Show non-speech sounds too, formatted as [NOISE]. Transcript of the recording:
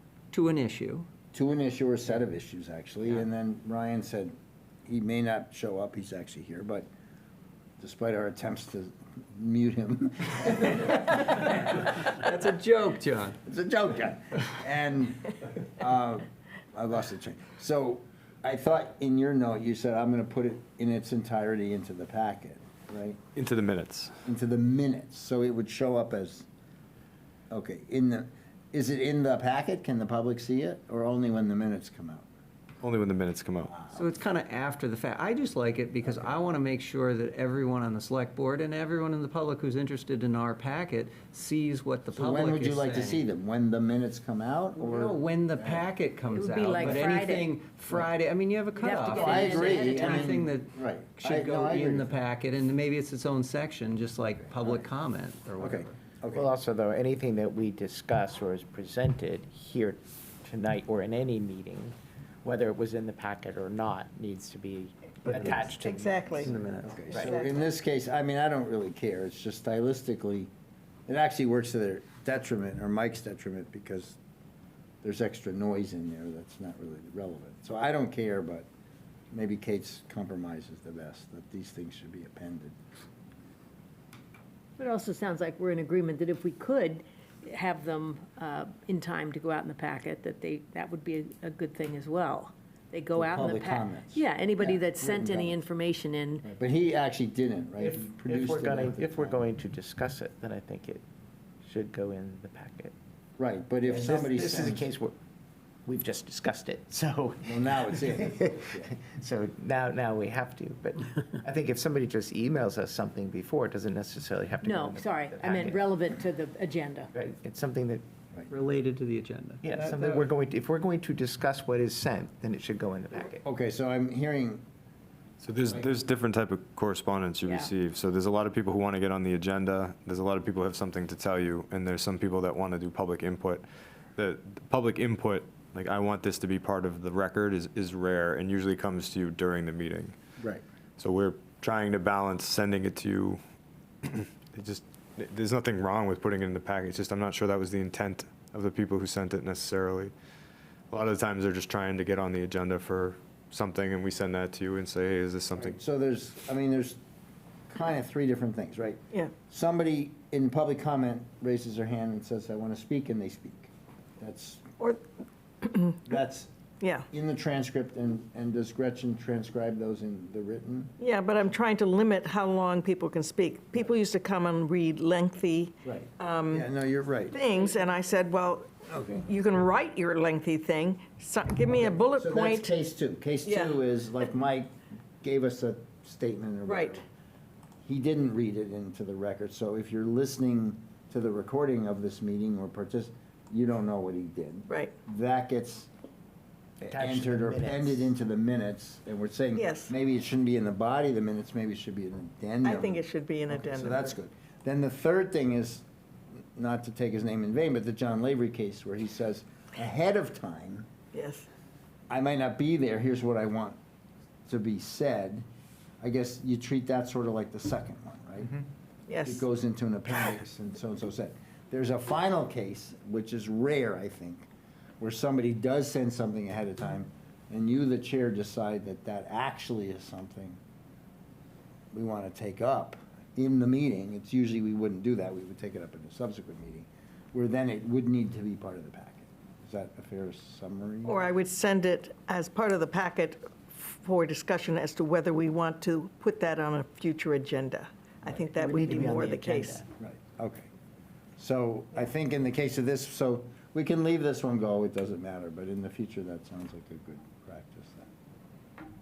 to an issue. to an issue or set of issues, actually, Yeah. and then Ryan said, he may not show up, he's actually here, but despite our attempts to mute him, [LAUGHS] That's a joke, John. It's a joke, John. And uh, I lost the train. So I thought in your note, you said, I'm going to put it in its entirety into the packet, right? Into the minutes. Into the minutes, so it would show up as, okay, in the, is it in the packet? Can the public see it? Or only when the minutes come out? Only when the minutes come out. So it's kind of after the fact. I just like it because I want to make sure that everyone on the select board and everyone in the public who's interested in our packet sees what the So public is when would you like to see saying. them? When the minutes come out or? No, when the packet comes would out. be like But Friday. anything Friday, I mean, you have a have to cutoff. get No, I it in agree. ahead of I mean, time. Anything that Right. I- should no, go I agree in the with you. packet, and maybe it's its own section, just like public comment or Okay, whatever. okay. Well, also though, anything that we discuss or is presented here tonight or in any meeting, whether it was in the packet or not, needs to be attached to. the minutes. Exactly. In a minute. Okay, so in this case, I mean, I don't really care, it's just stylistically, it actually works to their detriment, or Mike's detriment, because there's extra noise in there that's not really relevant. So I don't care, but maybe Kate's compromise is the best, that these things should be appended. It also sounds like we're in agreement that if we could have them uh, in time to go out in the packet, that they, that would be a- a good thing as well. They go For out in the public packet. comments. Yeah, anybody Yeah, that sent written any comments. information in, But he actually didn't, right? If, He if produced we're it going, at the if we're time. going to discuss it, then I think it should go in the packet. Right, but if And this- somebody This is a sends, case where we've just discussed it, so. well, now it's in. Yeah. [LAUGHS] So now, now we have to, but I think if somebody just emails us something before, it doesn't necessarily have to go no, in the- sorry, the I meant packet. relevant to the agenda. Right, it's something that, Related to the agenda. yeah, That- something that- we're going, to- if we're going to discuss what is sent, then it should go in the packet. Okay, so I'm hearing, So there's, there's different type of correspondence you Yeah. receive. So there's a lot of people who want to get on the agenda. There's a lot of people who have something to tell you, and there's some people that want to do public input. The, the public input, like I want this to be part of the record, is, is rare and usually comes to you during the meeting. right, So we're trying to balance sending it to you. [CLEARS THROAT] It just, there's nothing wrong with putting it in the package, just I'm not sure that was the intent of the people who sent it necessarily. A lot of the times, they're just trying to get on the agenda for something, and we send that to you and say, hey, is this something? so there's, I mean, there's kind of three different things, right? Yeah. somebody in public comment raises their hand and says, I want to speak, and they speak. That's, Or, [CLEARS THROAT] that's yeah, in the transcript, and, and does Gretchen transcribe those in the written? yeah, but I'm trying to limit how long people can speak. People used to come and read lengthy Right. Yeah, no, you're right. things, and I said, well, Okay. you can write your lengthy thing, so- give me a bullet So that's point. case two. Case Yeah. two is, like, Mike gave us a statement or whatever. Right. He didn't read it into the record, so if you're listening to the recording of this meeting or partic, you don't know what he did. Right. That gets Attached to entered the or minutes. appended into the minutes, and we're saying. Yes. Maybe it shouldn't be in the body of the minutes, maybe it should be an addendum. I think it should be an Okay, addendum. So that's good. Then the third thing is, not to take his name in vain, but the John Lavery case where he says, ahead of time, Yes, I might not be there, here's what I want to be said. I guess you treat that sort of like the second one, right? It yes. goes into an appendix and so-and-so said. There's a final case, which is rare, I think, where somebody does send something ahead of time, and you, the chair, decide that that actually is something we want to take up in the meeting. It's usually, we wouldn't do that, we would take it up in a subsequent meeting, where then it would need to be part of the packet. Is that a fair summary? Or I would send it as part of the packet for discussion as to whether we want to put that on a future agenda. I think that would would need to be be on more the the case. agenda. Right, okay. So I think in the case of this, so we can leave this one go, it doesn't matter, but in the future, that sounds like a good practice then.